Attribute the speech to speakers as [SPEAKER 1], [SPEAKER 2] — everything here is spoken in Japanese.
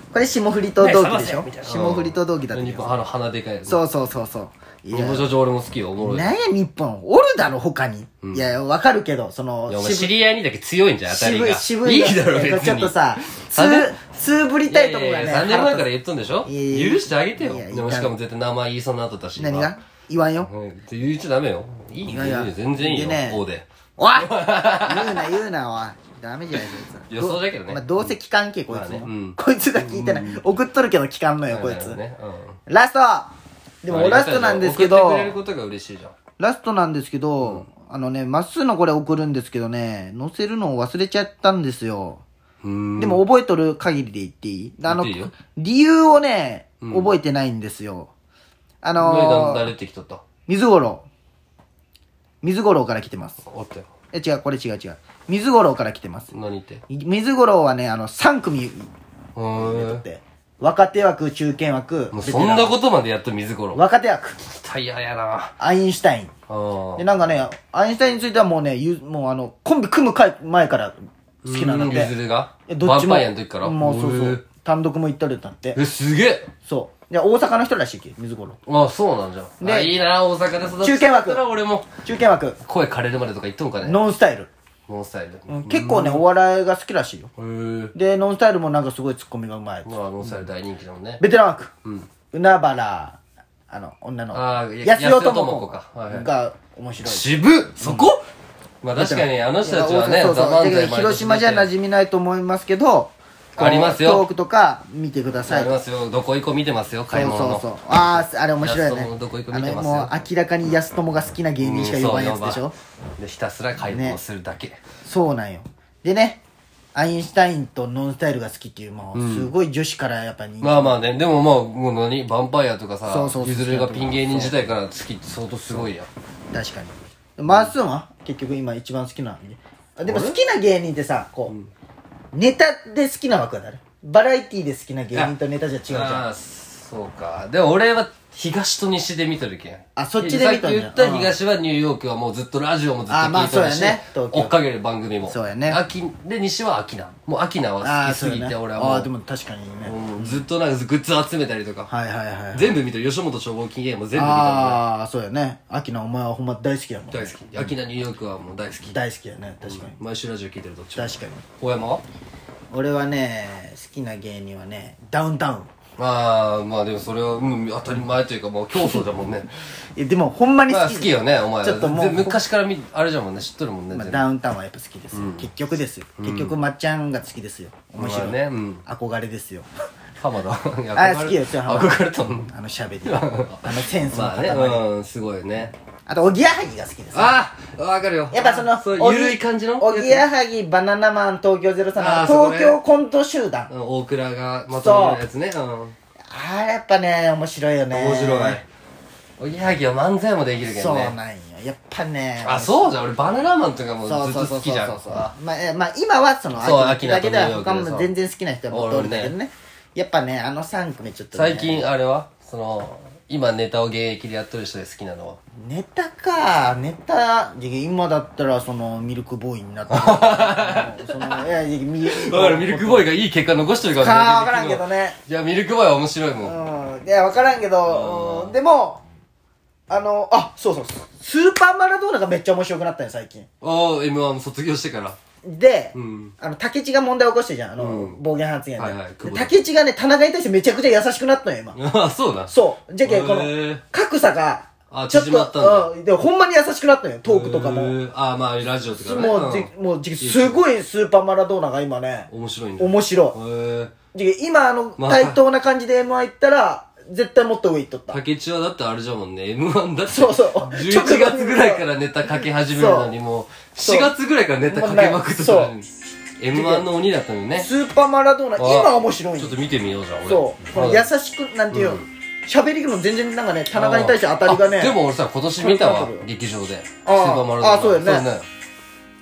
[SPEAKER 1] これ霜降りと同期でしょ
[SPEAKER 2] ねえ冷ませみたいな
[SPEAKER 1] 霜降りと同期だった
[SPEAKER 2] 日
[SPEAKER 1] けど
[SPEAKER 2] 本あの鼻でかいやつ
[SPEAKER 1] そうそうそうそう。い
[SPEAKER 2] 日本
[SPEAKER 1] や、
[SPEAKER 2] 社長俺も好きよおもろい
[SPEAKER 1] なんや日本、おるだろ他に。いや、わかるけど、その
[SPEAKER 2] いや、お前知
[SPEAKER 1] 渋い、
[SPEAKER 2] り合いにだけ強いんじゃん当たり
[SPEAKER 1] 渋
[SPEAKER 2] が
[SPEAKER 1] い、渋
[SPEAKER 2] いいだろ別に
[SPEAKER 1] ちょっとさ、つ
[SPEAKER 2] 三年、
[SPEAKER 1] つぶりたいとこがね。
[SPEAKER 2] 3年
[SPEAKER 1] 腹
[SPEAKER 2] 前から
[SPEAKER 1] 立
[SPEAKER 2] 言っとんでしょ許
[SPEAKER 1] いやいや
[SPEAKER 2] してあげてよ
[SPEAKER 1] いやいや
[SPEAKER 2] でもしかも絶対名前言いそうになっとったし
[SPEAKER 1] つ何
[SPEAKER 2] 今
[SPEAKER 1] が言わんよ。
[SPEAKER 2] うんって言っちゃダメよいい
[SPEAKER 1] い
[SPEAKER 2] よ
[SPEAKER 1] や
[SPEAKER 2] い
[SPEAKER 1] いや
[SPEAKER 2] いよ全然いいよ
[SPEAKER 1] でね
[SPEAKER 2] こうで
[SPEAKER 1] おい言うな言うなおいダメじゃない
[SPEAKER 2] 予想だけどね
[SPEAKER 1] まあ、どうせ聞かんけこいつも、
[SPEAKER 2] まあねうん
[SPEAKER 1] こいつが聞いてない、送っとるけど聞かんのよ、こい
[SPEAKER 2] なる
[SPEAKER 1] つ、
[SPEAKER 2] ほどねうん
[SPEAKER 1] ラストでもラストなんですけ
[SPEAKER 2] 送って
[SPEAKER 1] ど
[SPEAKER 2] くれることが嬉しいじゃん
[SPEAKER 1] ラストなんですけど、あのねまっすーのこれ送るんですけどね載せるのを忘れちゃったんですよ、
[SPEAKER 2] うん
[SPEAKER 1] でも覚えとる限りで言っていいあの
[SPEAKER 2] 言っていいよ
[SPEAKER 1] 理由をね覚えてないんですよ、あのー、
[SPEAKER 2] 誰ってきとった
[SPEAKER 1] 水五郎水五郎から来てます
[SPEAKER 2] おったよ
[SPEAKER 1] え、違う、これ違う違う。水五郎から来てます。
[SPEAKER 2] 何言ってへ
[SPEAKER 1] 水五郎はね、あの、3組
[SPEAKER 2] ー
[SPEAKER 1] って、若手枠、中堅枠、
[SPEAKER 2] もう
[SPEAKER 1] ベテ
[SPEAKER 2] そん
[SPEAKER 1] ラン
[SPEAKER 2] なことまでやっと水五郎
[SPEAKER 1] 若手枠、
[SPEAKER 2] タイヤやな
[SPEAKER 1] アインシュタイン。
[SPEAKER 2] うん
[SPEAKER 1] で、なんかね、アインシュタインについてはもうね、ゆもうあの、コンビ組む回前から好きなんだっ
[SPEAKER 2] うんゆず
[SPEAKER 1] て。
[SPEAKER 2] るが
[SPEAKER 1] え
[SPEAKER 2] バンパイアの時から
[SPEAKER 1] もうそうそ
[SPEAKER 2] へ
[SPEAKER 1] う。単独も行っとるってなって
[SPEAKER 2] ー。えすげえ
[SPEAKER 1] そう。で、大阪の人らしいっけ、水五郎。
[SPEAKER 2] あそうなんじゃん
[SPEAKER 1] で
[SPEAKER 2] あいいな大阪で育ち
[SPEAKER 1] 中堅枠
[SPEAKER 2] たら俺も
[SPEAKER 1] 中堅枠、
[SPEAKER 2] 声枯れるまでとか言っとんかね
[SPEAKER 1] ノンスタイル。
[SPEAKER 2] ノンスタイルへ
[SPEAKER 1] うん結構ね、お笑いが好きらしいよ。
[SPEAKER 2] え
[SPEAKER 1] で、ノンスタイルもなんかすごいツッコミがうまい。
[SPEAKER 2] まあノンスタイル大人気だもんね
[SPEAKER 1] ベテラン枠、海原、あの、女の
[SPEAKER 2] あー、や
[SPEAKER 1] 安代
[SPEAKER 2] 安代
[SPEAKER 1] 智
[SPEAKER 2] 智
[SPEAKER 1] 子
[SPEAKER 2] 子かはいはい
[SPEAKER 1] が面白い。
[SPEAKER 2] 渋っそこまあ確かにあの人たちはね
[SPEAKER 1] そうそう
[SPEAKER 2] ザ漫
[SPEAKER 1] だ
[SPEAKER 2] 才
[SPEAKER 1] けど
[SPEAKER 2] 毎年
[SPEAKER 1] 広島じゃ馴染みないと思いますけど、
[SPEAKER 2] ありますよ
[SPEAKER 1] こうトークとか見てください。
[SPEAKER 2] あり
[SPEAKER 1] そう
[SPEAKER 2] ますよどこ行こう見てますよ買い
[SPEAKER 1] そう
[SPEAKER 2] 物の
[SPEAKER 1] そう。ああ、あれ面白いよ
[SPEAKER 2] 安友
[SPEAKER 1] ね
[SPEAKER 2] どこ行。く
[SPEAKER 1] あ
[SPEAKER 2] 見てます
[SPEAKER 1] の、
[SPEAKER 2] よ
[SPEAKER 1] もう明らかに安友が好きな芸人しか呼ばんやつでし
[SPEAKER 2] うん
[SPEAKER 1] ょ。
[SPEAKER 2] そう呼ばんでひたすら買い物するだけ、
[SPEAKER 1] そうなんよ。でね、アインシュタインとノンスタイルが好きっていう、もう、すごい女子からやっぱ人気
[SPEAKER 2] まあまあねでもまあもう何ヴァンパイアとかさ
[SPEAKER 1] そうそう
[SPEAKER 2] ゆずるがピン芸人時代から好きって相当すごいやん
[SPEAKER 1] 確かにマースンは結局今一番好きなあでも好きな芸人ってさこう、ネタで好きな枠は誰バラエティーで好きな芸人とネタじゃ違うじゃん
[SPEAKER 2] ああそうかでも俺は東と西で見てるけん
[SPEAKER 1] あそっちで見と
[SPEAKER 2] さっ
[SPEAKER 1] んじ
[SPEAKER 2] き言
[SPEAKER 1] ゃん
[SPEAKER 2] った東はニューヨークはもうずっとラジオもずっと聞
[SPEAKER 1] あ
[SPEAKER 2] いてるし、
[SPEAKER 1] まあそうやね東京
[SPEAKER 2] 追っかける番組も
[SPEAKER 1] そうやね
[SPEAKER 2] 秋で西は秋名もう秋名は
[SPEAKER 1] あ
[SPEAKER 2] 好
[SPEAKER 1] あ
[SPEAKER 2] きすぎ
[SPEAKER 1] そう
[SPEAKER 2] て
[SPEAKER 1] ね
[SPEAKER 2] 俺
[SPEAKER 1] あ
[SPEAKER 2] は
[SPEAKER 1] ーで
[SPEAKER 2] も
[SPEAKER 1] も確かにね、
[SPEAKER 2] うもうずっとなんかグッズ集めたりとか、
[SPEAKER 1] はいはいはい
[SPEAKER 2] 全部見てる吉本消防金芸も全部見たの
[SPEAKER 1] ああそうやね秋のお前はほんま大好きやもん
[SPEAKER 2] 大好き秋名ニューヨークはもう大好き
[SPEAKER 1] 大好きやね確かに、
[SPEAKER 2] 毎週ラジオ聞いてるどっちも
[SPEAKER 1] 確かに
[SPEAKER 2] 大山は
[SPEAKER 1] 俺はね好きな芸人はねダウンタウン
[SPEAKER 2] まあまあでもそれは、うん、当たり前というかもう競争だもんね
[SPEAKER 1] いやでもほんまに
[SPEAKER 2] ま
[SPEAKER 1] 好
[SPEAKER 2] あ
[SPEAKER 1] き
[SPEAKER 2] 好きよねお前
[SPEAKER 1] ちょっともう
[SPEAKER 2] ぜ昔から見あれじゃもんね知っとるもんね、
[SPEAKER 1] まあ、
[SPEAKER 2] 全部
[SPEAKER 1] ダウンタウンはやっぱ好きですよ、結局ですよ、結局まっちゃんが好きですよ面白い、
[SPEAKER 2] まあねうん
[SPEAKER 1] 憧れですよ
[SPEAKER 2] 浜田
[SPEAKER 1] あ好きよそう浜田
[SPEAKER 2] 憧れたもん
[SPEAKER 1] あの喋りあのセンスの
[SPEAKER 2] まあね
[SPEAKER 1] 塊、
[SPEAKER 2] うんすごいね
[SPEAKER 1] あとおぎやはぎが好きです
[SPEAKER 2] あわかるよ
[SPEAKER 1] やっぱその
[SPEAKER 2] そう
[SPEAKER 1] おぎ
[SPEAKER 2] 緩い感じの
[SPEAKER 1] おぎやはぎバナナマン東京03
[SPEAKER 2] あーそこね
[SPEAKER 1] 東京コント集団
[SPEAKER 2] うん大倉がまとめるやつねうん
[SPEAKER 1] あれやっぱね面白いよね
[SPEAKER 2] 面白いおぎやはぎは漫才もできるけ
[SPEAKER 1] そ
[SPEAKER 2] ど
[SPEAKER 1] う
[SPEAKER 2] ね
[SPEAKER 1] なんよやっぱね
[SPEAKER 2] あそうじゃん俺バナナマンとかも
[SPEAKER 1] そう
[SPEAKER 2] ず
[SPEAKER 1] そう
[SPEAKER 2] っと
[SPEAKER 1] そう
[SPEAKER 2] 好
[SPEAKER 1] そ
[SPEAKER 2] き
[SPEAKER 1] う
[SPEAKER 2] じ
[SPEAKER 1] そ
[SPEAKER 2] ゃ
[SPEAKER 1] うん
[SPEAKER 2] か
[SPEAKER 1] まあえーまあ今はその
[SPEAKER 2] そう
[SPEAKER 1] 秋だけでは
[SPEAKER 2] 秋
[SPEAKER 1] 他
[SPEAKER 2] 田とニューヨークで
[SPEAKER 1] も全然好きな人はもっとおるけどねやっぱねあの3組ちょっとね
[SPEAKER 2] 最近あれはその今ネタを現役でやっとる人で好きなのは
[SPEAKER 1] ネタかネタで今だったらそのミルクボーイにな ってるそのいやいやミルク
[SPEAKER 2] だからミルクボーイがいい結果残してるか
[SPEAKER 1] から分からんけどね
[SPEAKER 2] いやミルクボーイは面白いもん
[SPEAKER 1] うんいや分からんけどうんでもあのあそうそうスーパーマラドーナがめっちゃ面白くなったよ最近
[SPEAKER 2] おー m 1卒業してから
[SPEAKER 1] で、
[SPEAKER 2] ん
[SPEAKER 1] あの、竹内が問題起こしてるじゃん、あの、
[SPEAKER 2] うん
[SPEAKER 1] 暴言発言で。
[SPEAKER 2] はいはい
[SPEAKER 1] で
[SPEAKER 2] 久保田
[SPEAKER 1] 竹内がね、田中に対してめちゃくちゃ優しくなったのよ、今。
[SPEAKER 2] あそうだ
[SPEAKER 1] そう。じゃけ、
[SPEAKER 2] へー
[SPEAKER 1] この、格差が
[SPEAKER 2] あ、
[SPEAKER 1] ちょっ
[SPEAKER 2] 縮まったんだ
[SPEAKER 1] と、うん、でもほんまに優しくなったのよ、トークとか
[SPEAKER 2] へ
[SPEAKER 1] も。
[SPEAKER 2] ーあまあラジオとかね
[SPEAKER 1] もう、じ
[SPEAKER 2] ん
[SPEAKER 1] もうじ、すごいスーパーマラドーナが今ね、
[SPEAKER 2] 面白いんだ
[SPEAKER 1] 面白
[SPEAKER 2] へえ
[SPEAKER 1] い。じゃけ、今、あの、
[SPEAKER 2] まあ
[SPEAKER 1] 対等な感じで M1 行ったら、絶対もっと上行っとった。
[SPEAKER 2] 竹千代だってあれじゃもんね m 1だって
[SPEAKER 1] そうそう
[SPEAKER 2] 11月ぐらいからネタかけ始めるのにもう
[SPEAKER 1] そう
[SPEAKER 2] 4月ぐらいからネタかけまくってたのに
[SPEAKER 1] う
[SPEAKER 2] m 1の鬼だったのにね
[SPEAKER 1] スーパーマラドーナ、今面白いん
[SPEAKER 2] ち
[SPEAKER 1] よ
[SPEAKER 2] ょっと見てみようじゃん俺
[SPEAKER 1] そう。この優しく、なんていうの、喋、りも全然なんかね、田中に対して当たりがね、
[SPEAKER 2] あでも俺さ今年見たわ劇場でスーパーマラドーナ
[SPEAKER 1] あそうだよね